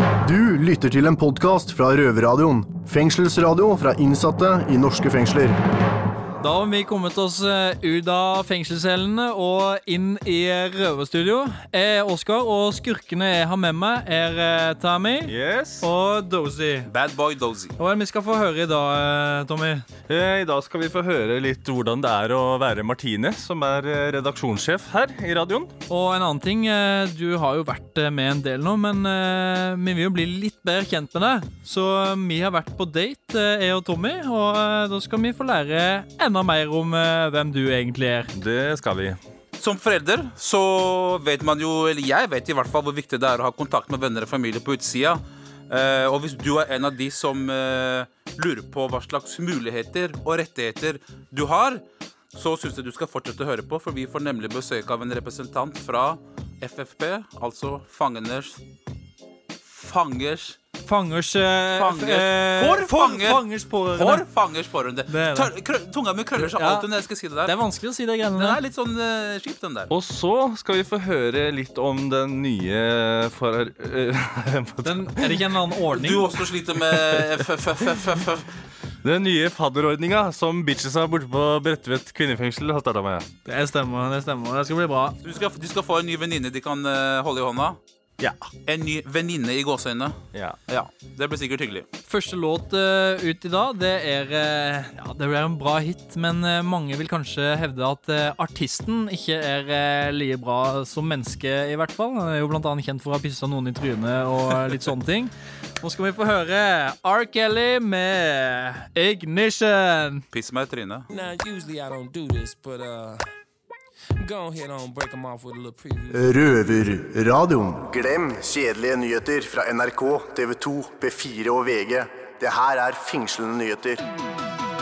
Lytter til en podkast fra Røverradioen. Fengselsradio fra innsatte i norske fengsler. Da har vi kommet oss eh, ut av fengselscellene og inn i røverstudio. Jeg er Oskar, og skurkene jeg har med meg, er eh, Tammy Yes. og Dozy. Bad boy dozy. Hva er det vi skal få høre i dag, eh, Tommy? Eh, I dag skal vi få høre litt hvordan det er å være Martine, som er eh, redaksjonssjef her i radioen. Og en annen ting, eh, du har jo vært eh, med en del nå, men eh, vi vil jo bli litt bedre kjent med deg. Så eh, vi har vært på date, eh, jeg og Tommy, og eh, da skal vi få lære enda mer om eh, hvem du egentlig er. Det skal vi. Som forelder så vet man jo, eller jeg vet i hvert fall hvor viktig det er å ha kontakt med venner og familie på utsida. Uh, og hvis du er en av de som uh, lurer på hva slags muligheter og rettigheter du har, så syns jeg du skal fortsette å høre på, for vi får nemlig besøk av en representant fra FFP, altså Fangenes Fangers Fangers eh, eh, For fanger. Fangers pårørende. For fangers pårørende. Det det. Tunga mi krøller seg Ja. alltid når jeg skal si det der. Det er vanskelig å si det greiene Den der. er litt sånn uh, skip, den der. Og så skal vi få høre litt om den nye for... uh, Den, er det ikke en annen ordning? Du også sliter med FFFFF. Den nye fadderordninga som bitchesa borte på Bredtvet kvinnefengsel har starta med. Det stemmer, det stemmer. Det skal bli bra. Du skal, de skal få en ny venninne de kan holde i hånda. Ja. En ny venninne i gåseøynene. ja. Ja, det blir sikkert hyggelig. Første låt uh, ut i dag, det er uh, Ja, det blir en bra hit, men uh, mange vil kanskje hevde at artisten ikke er uh, like bra som menneske, i hvert fall. Han er jo blant annet kjent for å ha pissa noen i trynet og litt sånne ting. Nå skal vi få høre R. Kelly med Ignition. Piss meg i trynet. Now, Røverradioen. Glem kjedelige nyheter fra NRK, TV 2, P4 og VG. Det her er fengslende nyheter.